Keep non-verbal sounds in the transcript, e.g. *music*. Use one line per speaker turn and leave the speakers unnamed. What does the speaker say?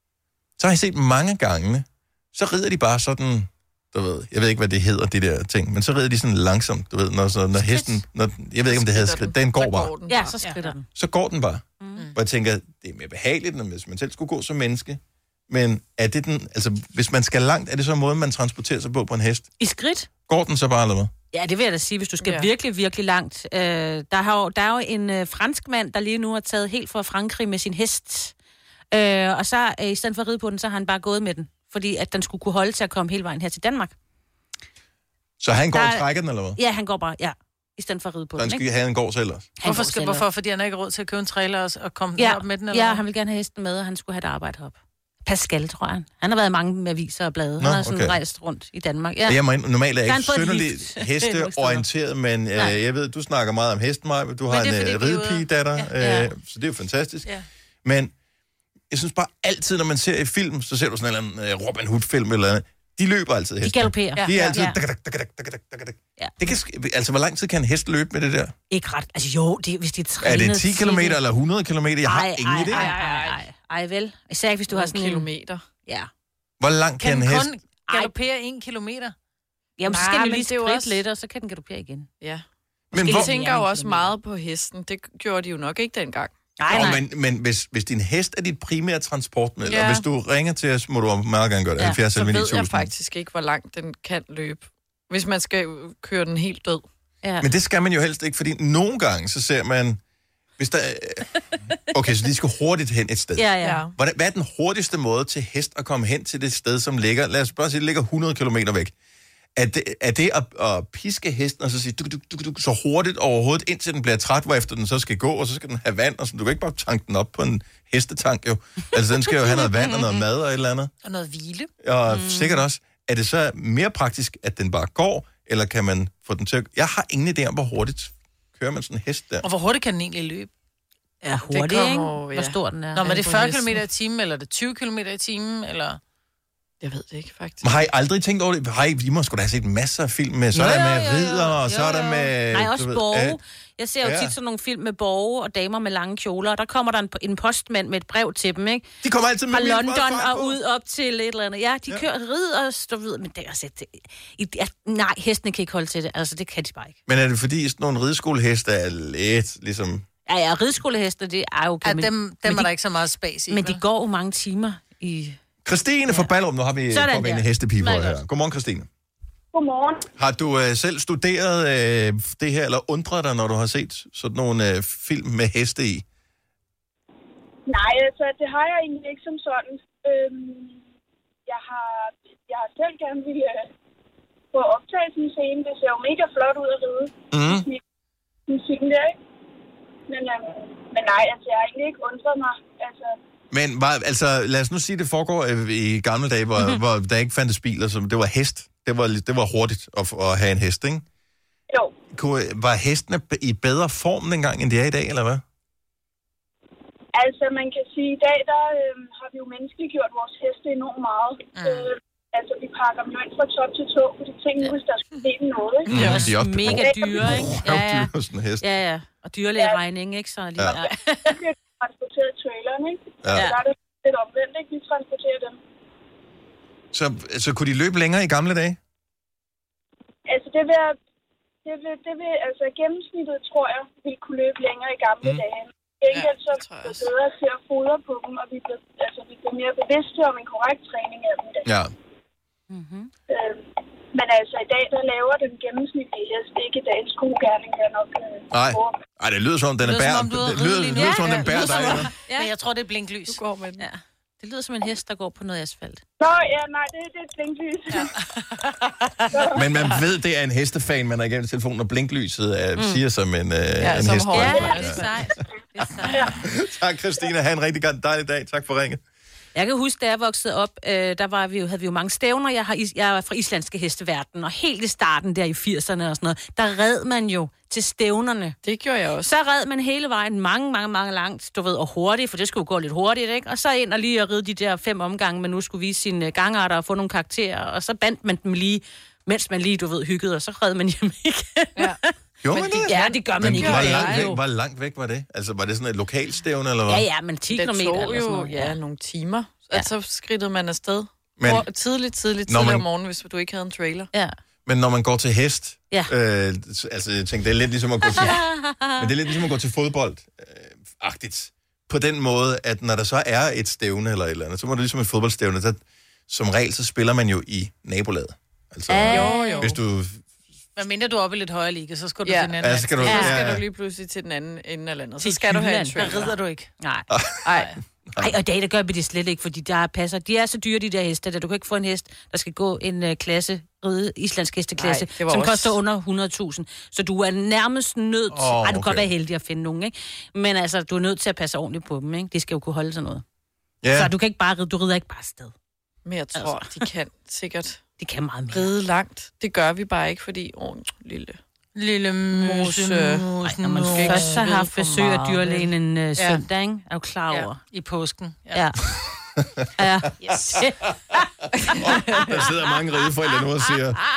Så har jeg set mange gange, så rider de bare sådan, du ved, jeg ved ikke, hvad det hedder, det der ting, men så rider de sådan langsomt, du ved, når, så, når hesten, når, jeg ved ikke, om det hedder skridt, den går bare.
den.
Ja, så skritter den.
Så går den bare. Mm. Og jeg tænker, det er mere behageligt, end hvis man selv skulle gå som menneske. Men er det den, altså, hvis man skal langt, er det så en måde, man transporterer sig på på en hest?
I skridt?
Går den så bare, eller hvad?
Ja, det vil jeg da sige, hvis du skal
Ja.
ja. virkelig, virkelig langt. Øh, der, har jo, der er jo en øh, fransk mand, der lige nu har taget helt fra Frankrig med sin hest. Øh, og så øh, i stedet for at ride på den, så har han bare gået med den. Fordi at den skulle kunne holde til at komme hele vejen her til Danmark.
Så han går
Der
og
er-
trækker den, eller hvad?
Ja, han går bare, ja. I stedet for at ride på
Så han
den, ikke?
skal have en gård selv også.
Han
Hvorfor,
går
skal,
selv
hvorfor?
op.
Fordi han har ikke råd til at købe en trailer og, og komme ja.
Ja,
op med den? Eller
ja,
hvad?
han vil gerne have hesten med, og han skulle have et arbejde herop. Pascal, tror jeg. Han har været i mange aviser og blade.
Nå,
han har sådan
okay.
okay. rejst rundt i Danmark.
Ja.
Ja.
Jeg må, ind- normalt er jeg
Gerne
ikke
få et
synderlig
lift.
hesteorienteret, men øh,
Nej.
jeg ved, du snakker meget om hesten, Maja, du har
det
en
er, fordi
øh,
vi er ude-
ridepigedatter,
Ja.
ja. øh, så det er jo fantastisk.
Ja.
Men jeg synes bare altid, når man ser et film, så ser du sådan en eller anden øh, Robin Hood-film eller andet, de løber altid
De
hesten.
galopperer.
De er
Ja.
altid...
Ja.
dak, dak, dak, dak, dak, dak, dak, dak.
Ja.
Det kan, sk- altså, hvor lang tid kan en hest løbe med det der?
Ikke ret. Altså jo, det, hvis de er
Er
trænet...
det 10
til
km eller 100 km? Jeg har ingen idé.
Ej, ej, ej, ej, vel. Især ikke, hvis du har sådan en...
kilometer.
Ja.
Hvor langt kan,
Kan
en
den
hest...
kun galopere en kilometer?
Jamen, så
Nej,
skal den
men
lige
det er jo
spritte
også-
også... lidt, og så kan den galopere igen.
Ja.
Men
Men de
hvor-
tænker jo også meget på hesten. Det gjorde de jo nok ikke dengang.
Nå, men, men hvis, hvis din hest er dit primære transportmiddel, ja.
Ja.
og hvis du ringer til os, må du meget gerne gøre det. Ja, 70
så
11
ved jeg
9000.
faktisk ikke, hvor langt den kan løbe. Hvis man skal køre den helt død.
Ja.
Men det skal man jo helst ikke, fordi nogle gange, så ser man... Hvis der, okay, så de skal hurtigt hen et sted.
Ja, ja.
Hvordan, hvad er den hurtigste måde til hest at komme hen til det sted, som ligger... Lad os bare sige, det ligger 100 km væk. Er det, er det at, at piske hesten og så sige, du, du, du, du, så hurtigt overhovedet, indtil den bliver træt, hvorefter den så skal gå, og så skal den have vand, og så, du kan ikke bare tanke den op på en hestetank, jo. Altså, den skal jo have noget vand og noget mad og et eller andet.
Og noget hvile.
Og mm. sikkert også, er det så mere praktisk, at den bare går, eller kan man få den til at... Jeg har ingen idé om, hvor hurtigt kører man sådan en hest der.
Og hvor hurtigt kan den egentlig løbe?
Ja,
hurtigt,
ikke? Hvor stor den er.
Nå, men er det
På
40
hesten.
km i timen, eller er det 20 km i timen, eller...
Jeg ved det ikke, faktisk.
Men har I aldrig tænkt over det? Har I, I må sgu da have set masser af film med, så er
Jo,
der
jo,
med
jo, jo.
ridder, og så er der med...
Nej,
du
også
ved,
borge.
alt.
Jeg ser jo
Ja.
tit sådan nogle film med borge og damer med lange kjoler, og der kommer der en, en postmand med et brev til dem, ikke?
De kommer altid med
Fra
min
London
farfar på.
og ud op til et eller andet. Ja, de ja. kører ridder og står ved, men det er altså... Det, i, ja, nej, hestene kan ikke holde til det. Altså, det kan de bare ikke.
Men er det fordi, sådan nogle rideskoleheste er lidt ligesom...
Ja, ja, rideskoleheste, det er jo... Okay,
Ja, dem- dem er der ikke så meget spas i,
Men de
vel?
går jo mange timer i...
Christine fra Ballerup, nu har vi
Sådan
sådan, en
der.
hestepige
Meget
her.
godt.
Godmorgen, Christine.
Godmorgen.
Har du øh, selv studeret øh, det her, eller undret dig, når du har set sådan nogle øh, film med heste i?
Nej, altså, det har jeg egentlig ikke som sådan. Øhm, jeg, har, jeg har selv gerne ville øh, få optaget sådan en scene. Det ser jo mega flot ud at ride.
Mm.
Musikken der, ikke? Men, øhm, men nej, altså, jeg har egentlig ikke undret mig. Altså,
Men var, altså, lad os nu sige, det foregår øh, i gamle dage, hvor, mm-hmm. hvor der ikke fandtes biler, så det var hest. Det var, det var hurtigt at, at have en hest, ikke?
Jo.
Kunne, var hestene b- i bedre form dengang, end de er i dag, eller hvad?
altså man kan sige, i dag, der øhm, har vi jo menneskeliggjort vores heste enormt meget. Mm. Øh, altså, vi pakker dem jo ind fra top til tå, fordi tingene, hvis der skulle ske noget, ikke?
Mm, de er også
mega dyre, ikke?
Ja, ja. Dyr, sådan en hest.
Ja, ja. Og dyrlægeregning, ikke? Så lige,
Ja.
ja.
De bliver transporteret i traileren, ikke?
Ja.
Så Der er det lidt omvendt, ikke? Vi transporterer dem.
Så, så kunne de løbe længere i gamle dage?
Altså, det vil, jeg- det vil, det vil, altså gennemsnittet, tror jeg, ville kunne løbe længere i gamle
Mm.
mm. dage. Gengæld så er vi blevet bedre til at fodre på dem, og vi blev, altså, vi blev mere bevidste om en korrekt træning af dem. i dag.
Ja.
Øh, men altså, i dag, der laver den gennemsnitlige hest ikke dagens gode gerning, der nok... Øh,
Nej.
bruger.
Ej, det lyder som om, den er
lyder,
bær.
som om du
Det lyder, det lyder som om, den bærer dig. eller?
Ja. Men jeg tror, det er blinklys. Du
går med den.
Ja.
Det lyder som en hest, der går på noget asfalt.
Nå, ja, nej, det, det er et blinklys. Ja.
Men man ved, det er en hestefan, man er igennem telefonen, og blinklyset er,
Mm.
mm. siger som en, øh,
Ja,
en
som
hest.
hårdt.
Ja, det er sejt. Det er sejt.
*laughs* tak, Christina. Ha' en rigtig god- dejlig dag. Tak for ringet.
Jeg kan huske, da jeg voksede op, øh, der var vi jo, havde vi jo mange stævner. Jeg, har, is- jeg er fra islandske hesteverden, og helt i starten der i 80'erne og sådan noget, der red man jo til stævnerne.
Det gjorde jeg også.
Så red man hele vejen mange, mange, mange langt, du ved, og hurtigt, for det skulle jo gå lidt hurtigt, ikke? Og så ind og lige at ride de der fem omgange, man nu skulle vise sine øh, gangarter og få nogle karakterer, og så bandt man dem lige, mens man lige, du ved, hyggede, og så red man hjem igen.
Jo,
Men det- ja, det gør man
men
ikke.
Hvor
Det er
langt,
jo-
væk, hvor langt væk var det? Altså, var det sådan et lokalstævne, eller hvad?
Ja, ja, men 10
Det
km
tog
eller sådan
jo,
noget.
ja, nogle timer. Ja. Og så skridtede man afsted.
Men-
Men, Hvor, tidligt, tidligt,
Når
tidligt
man-
om morgenen, hvis du ikke havde en trailer.
Ja.
Men når man går til hest,
Ja.
øh, altså jeg tænkte, det er lidt ligesom at gå
*laughs*
til, men det er lidt ligesom at gå til fodbold, øh, agtigt. På den måde, at når der så er et stævne eller et eller andet, så må det ligesom et fodboldstævne, der, som regel, så spiller man jo i nabolaget. Altså,
Ja. Jo, jo.
Hvis du,
Hvad mindre du er oppe i lidt højere liga, så skal du
Ja.
til den anden.
Ja, så skal du-
Så
Ja.
skal du lige pludselig til den anden ende af landet. Så
Til
skal du have en
Jylland.
trailer.
Der rider du ikke.
Nej.
Ah. Nej.
Ej, og i dag, der gør vi det slet ikke, fordi der passer. De er så dyre, de der heste, at du kan ikke få en hest, der skal gå en uh, klasse, ride islandsk hesteklasse,
Nej, det
som
var
også...
også-
koster under 100.000. Så du er nærmest nødt...
Åh,
Oh, Ej, du kan godt
okay.
være heldig at finde nogen, ikke? Men altså, du er nødt til at passe ordentligt på dem, ikke? De skal jo kunne holde sådan noget.
Ja.
Så du kan ikke bare ride, du rider ikke bare afsted.
Men jeg tror,
Altså.
altså. de kan sikkert
*laughs* de kan meget mere.
ride langt. Det gør vi bare ikke, fordi... Åh, lille...
Lille
mose.
øh, Ej,
Når man
Nå,
først har
ved
haft
for
besøg af
meget,
dyrlægen en
øh,
vel?
uh, søndag, ikke? Er du klar
Ja.
over?
I påsken.
Ja. Ja.
Yes.
der sidder mange rige forældre nu og siger,